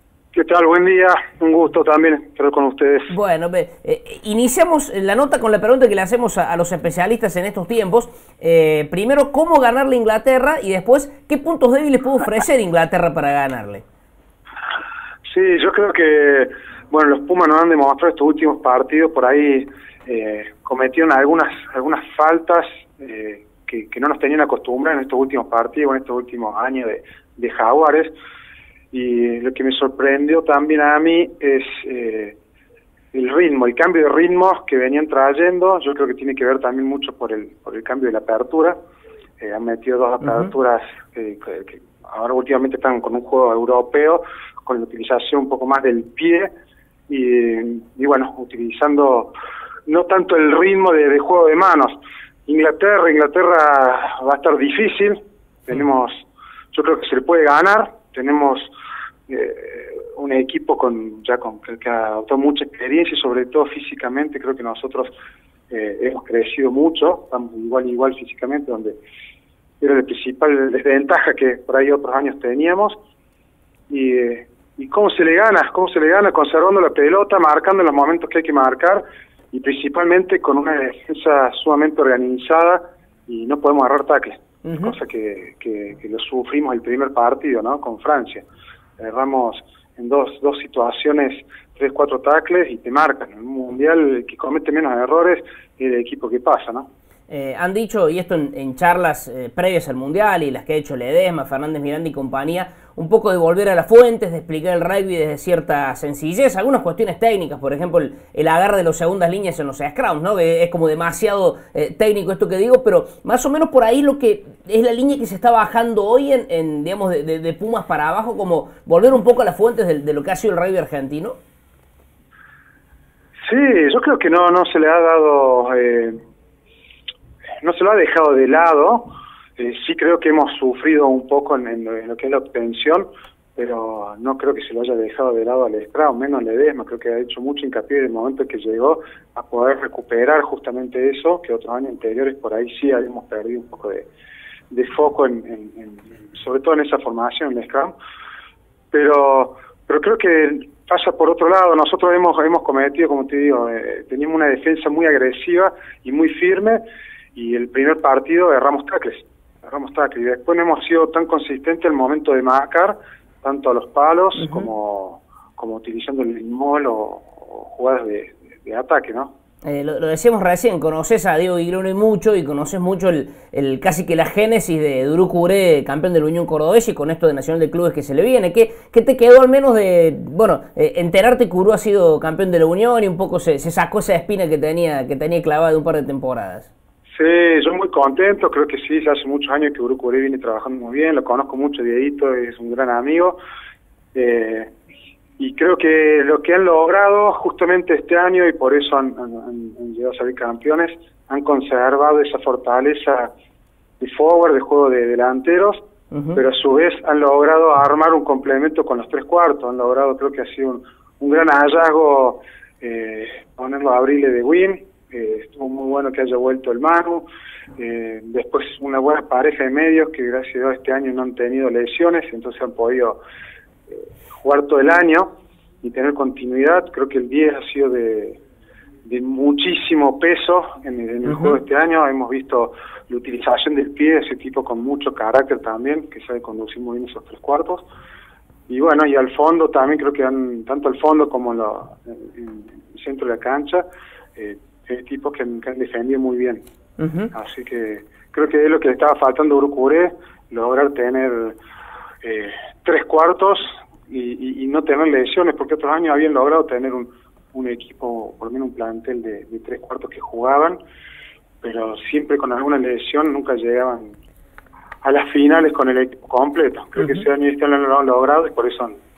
¿Qué tal? Buen día, un gusto también estar con ustedes. Bueno, eh, iniciamos la nota con la pregunta que le hacemos a, los especialistas en estos tiempos. primero, ¿cómo ganarle a Inglaterra? Y después, ¿qué puntos débiles puede ofrecer Inglaterra para ganarle? Sí, yo creo que bueno, los Pumas nos han demostrado estos últimos partidos, por ahí eh, cometieron algunas algunas faltas eh, que, no nos tenían acostumbrados en estos últimos partidos, en estos últimos años de, de Jaguares. Y lo que me sorprendió también a mí es eh, el ritmo, el cambio de ritmos que venían trayendo. Yo creo que tiene que ver también mucho por el, por el cambio de la apertura. han metido dos aperturas que, que ahora últimamente están con un juego europeo, con la utilización un poco más del pie y, bueno, utilizando no tanto el ritmo de, juego de manos. Inglaterra, Inglaterra va a estar difícil, tenemos, yo creo que se le puede ganar, tenemos eh, un equipo con ya con que, ha adoptado mucha experiencia y sobre todo físicamente creo que nosotros eh, hemos crecido mucho, estamos igual igual físicamente, donde era la principal desventaja que por ahí otros años teníamos. Y eh, y cómo se le gana, cómo se le gana conservando la pelota, marcando los momentos que hay que marcar y principalmente con una defensa sumamente organizada y no podemos agarrar tackles, cosa que, que, lo sufrimos el primer partido, ¿no? Con Francia. Erramos en dos, dos situaciones, tres, cuatro tackles y te marcan. En un mundial que comete menos errores es el equipo que pasa, ¿no? Eh, han dicho, y esto en, charlas eh, previas al Mundial y las que ha hecho Ledesma, Fernández Miranda y compañía, un poco de volver a las fuentes, de explicar el rugby desde cierta sencillez, algunas cuestiones técnicas, por ejemplo, el, agarre de las segundas líneas en los scrums, ¿no? que es como demasiado eh, técnico esto que digo, pero más o menos por ahí lo que es la línea que se está bajando hoy en, digamos, de, Pumas para abajo, como volver un poco a las fuentes de, lo que ha sido el rugby argentino. Sí, yo creo que no, no se le ha dado no se lo ha dejado de lado. Eh, sí creo que hemos sufrido un poco en, lo que es la obtención, pero no creo que se lo haya dejado de lado al Scrum, menos Ledesma, creo que ha hecho mucho hincapié en el momento que llegó a poder recuperar justamente eso, que otros años anteriores por ahí sí habíamos perdido un poco de, foco, en, sobre todo en esa formación en el Scrum, pero, pero creo que pasa por otro lado, nosotros hemos, hemos cometido, como te digo, eh, una defensa muy agresiva y muy firme, y el primer partido erramos tacles, erramos tacles, y después no hemos sido tan consistentes el momento de marcar, tanto a los palos como, como utilizando el inmol o, jugadas de, ataque, ¿no? Eh, lo, decíamos recién, conoces a Diego Igrone mucho y conoces mucho el, el, casi que la génesis de Durucuré, campeón del Unión Cordobés y con esto de Nacional de Clubes que se le viene. ¿Qué, qué te quedó al menos de, bueno, eh, enterarte que Urú ha sido campeón de la Unión y un poco se, se, sacó esa espina que tenía, que tenía clavada de un par de temporadas? Sí, yo muy contento, creo que sí, hace muchos años que Uruguay viene trabajando muy bien, lo conozco mucho, Dieguito es un gran amigo, eh, y creo que lo que han logrado justamente este año, y por eso han, llegado a salir campeones, han conservado esa fortaleza de forward, de juego de delanteros, pero a su vez han logrado armar un complemento con los tres cuartos, han logrado, creo que ha sido un, gran hallazgo eh, ponerlo a Abrile de Win, estuvo muy bueno que haya vuelto el Manu, eh, después una buena pareja de medios que gracias a Dios este año no han tenido lesiones, entonces han podido eh, jugar todo el año y tener continuidad, creo que el 10 ha sido de, muchísimo peso en, el juego de este año, hemos visto la utilización del pie, ese tipo con mucho carácter también, que sabe conducir muy bien esos tres cuartos, y bueno, y al fondo también creo que han, tanto al fondo como en, el centro de la cancha, eh, equipos que, que, han defendido muy bien. Así que creo que es lo que le estaba faltando a Urucuré, lograr tener eh, tres cuartos y, no tener lesiones, porque otros años habían logrado tener un, un equipo, por lo menos un plantel de, tres cuartos que jugaban, pero siempre con alguna lesión nunca llegaban a las finales con el equipo completo. Creo que ese año este año lo han logrado y por eso han,